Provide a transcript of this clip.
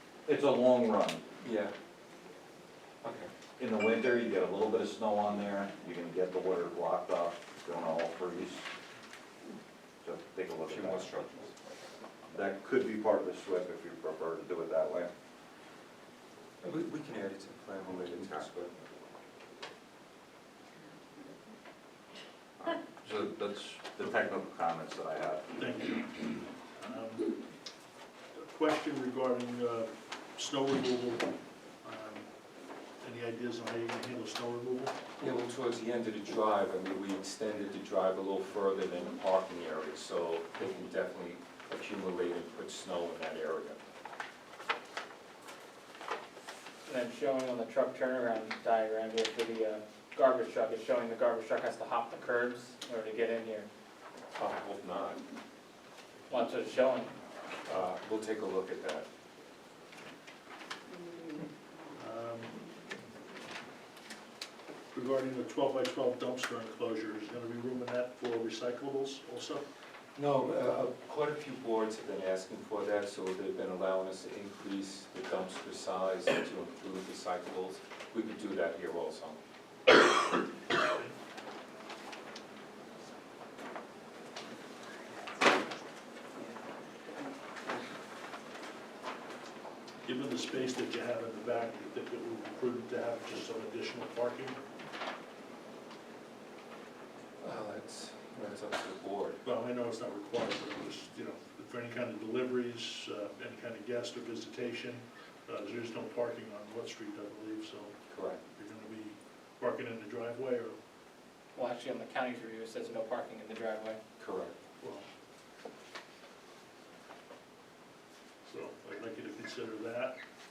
it's a long run. Yeah. Okay. In the winter, you get a little bit of snow on there, you're gonna get the water blocked off, it's gonna all freeze. So take a look Few at more that. structures. That could be part of the SWIP if you prefer to do it that way. We, we can add it to the plan, we'll make it tax, but. So that's the technical comments that I have. Thank you. Um, a Question regarding uh, snow removal. Um, Any ideas on how you're gonna handle snow removal? Yeah, well, towards the end of the drive, I mean, we extended the drive a little further than the parking area, so they can definitely accumulate and put snow in that area. And it's showing on the truck turnaround diagram here for the uh, garbage truck, it's showing the garbage truck has to hop the curbs in order to get in here. I hope not. Well, that's what it's showing. Uh, We'll take a look at that. Um, Regarding the twelve by twelve dumpster enclosure, is there gonna be room in that for recyclables also? No, uh, quite a few boards have been asking for that, so they've been allowing us to increase the dumpster size to include recyclables. We could do that here also. Given the space that you have in the back, do you think it would be prudent to have just some additional parking? Well, that's, that's up to the board. Well, I know it's not required, but it was, you know, for any kind of deliveries, uh, any kind of guest or visitation, uh, there's no parking on Wood Street, I believe, so Correct. you're gonna be parking in the driveway or, Well, actually, on the county's review, it says no parking in the driveway. Correct. well. So I'd like you to consider that.